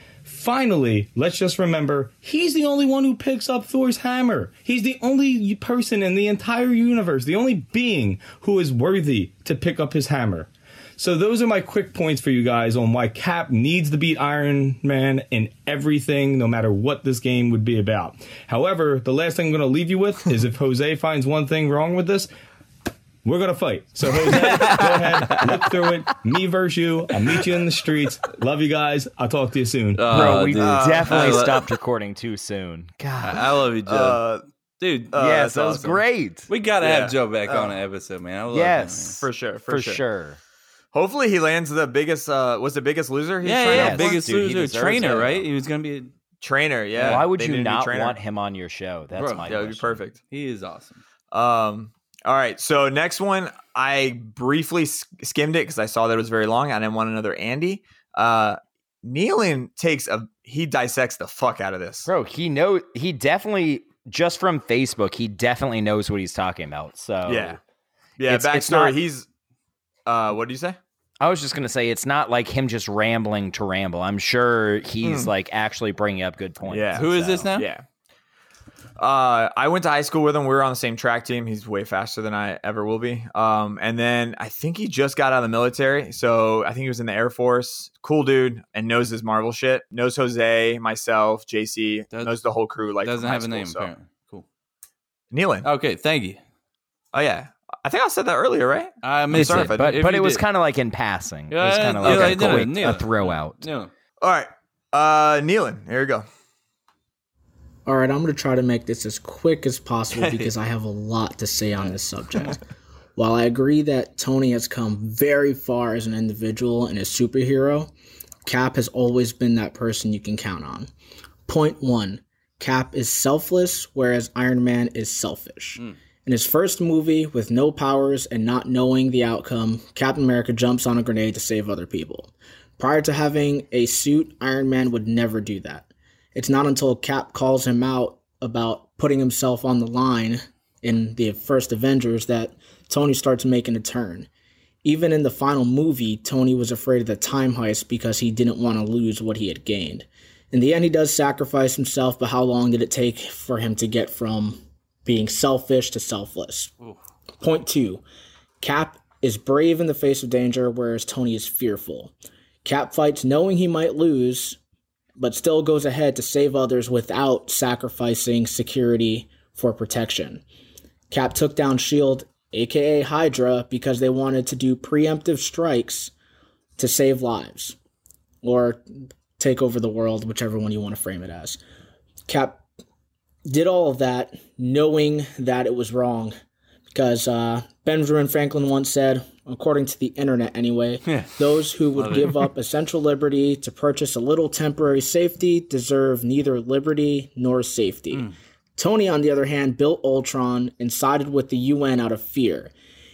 Finally, let's just remember he's the only one who picks up Thor's hammer. He's the only person in the entire universe, the only being who is worthy to pick up his hammer. So those are my quick points for you guys on why Cap needs to beat Iron Man in everything, no matter what this game would be about. However, the last thing I'm going to leave you with is if Jose finds one thing wrong with this, we're going to fight. So Jose, go ahead, look through it. Me versus you. I'll meet you in the streets. Love you guys. I'll talk to you soon. Bro, we dude. definitely I lo- stopped recording too soon. Uh, God, I love you, Joe. dude, uh, yes, that's that was awesome. great. Uh, we gotta yeah. have Joe back on an episode, man. I love Yes, For sure. For, for sure. sure. Hopefully he lands the biggest. Uh, was the biggest loser? Him, He's man. Yeah, trying yeah, out for? biggest Dude, he loser, deserves trainer, it. right? He was gonna be. A, trainer. Yeah. Why would They you need a new not trainer. want him on your show? That's Bro, my That would be question. perfect. he is awesome. Um, all right. So next one, I briefly sk- skimmed it because I saw that it was very long. I didn't want another Andy. Uh, Nealon takes a he dissects the fuck out of this. Bro, he know he definitely just from Facebook, he definitely knows what he's talking about. So Yeah, yeah. It's- backstory. it's not- he's uh, what do you say? I was just gonna say it's not like him just rambling to ramble. I'm sure he's like actually bringing up good points. Yeah. Who is this So- now? Yeah. Uh, I went to high school with him. We were on the same track team. He's way faster than I ever will be. Um, and then I think he just got out of the military, so I think he was in the Air Force. Cool dude, and knows his Marvel shit. Knows Jose, myself, JC, Does- knows the whole crew. Like Doesn't from high have a school, name so. apparently. Cool. Nealon. Okay, thank you. Oh yeah. I think I said that earlier, right? I missed sorry it, if I- but if but you it was did- kind of like in passing. it was Yeah, kind of yeah, like I a, did it, quick, yeah. a throw out. No. All right. Uh, Neelan, here we go. All right, I'm going to try to make this as quick as possible because I have a lot to say on this subject. While I agree that Tony has come very far as an individual and a superhero, Cap has always been that person you can count on. Point one Cap is selfless, whereas Iron Man is selfish. In his first movie, with no powers and not knowing the outcome, Captain America jumps on a grenade to save other people. Prior to having a suit, Iron Man would never do that it's not until Cap calls him out about putting himself on the line in the first Avengers that Tony starts making a turn. Even in the final movie, Tony was afraid of the time heist because he didn't want to lose what he had gained. In the end, he does sacrifice himself, but how long did it take for him to get from being selfish to selfless? Point two Cap is brave in the face of danger, whereas Tony is fearful. Cap fights knowing he might lose, but still goes ahead to save others without sacrificing security for protection. Cap took down S.H.I.E.L.D., aka Hydra, because they wanted to do preemptive strikes to save lives or take over the world, whichever one you want to frame it as. Cap did all of that knowing that it was wrong because uh, Benjamin Franklin once said, according to the internet anyway, those who would give up essential liberty to purchase a little temporary safety deserve neither liberty nor safety. Tony, on the other hand, built Ultron and sided with the UN out of fear.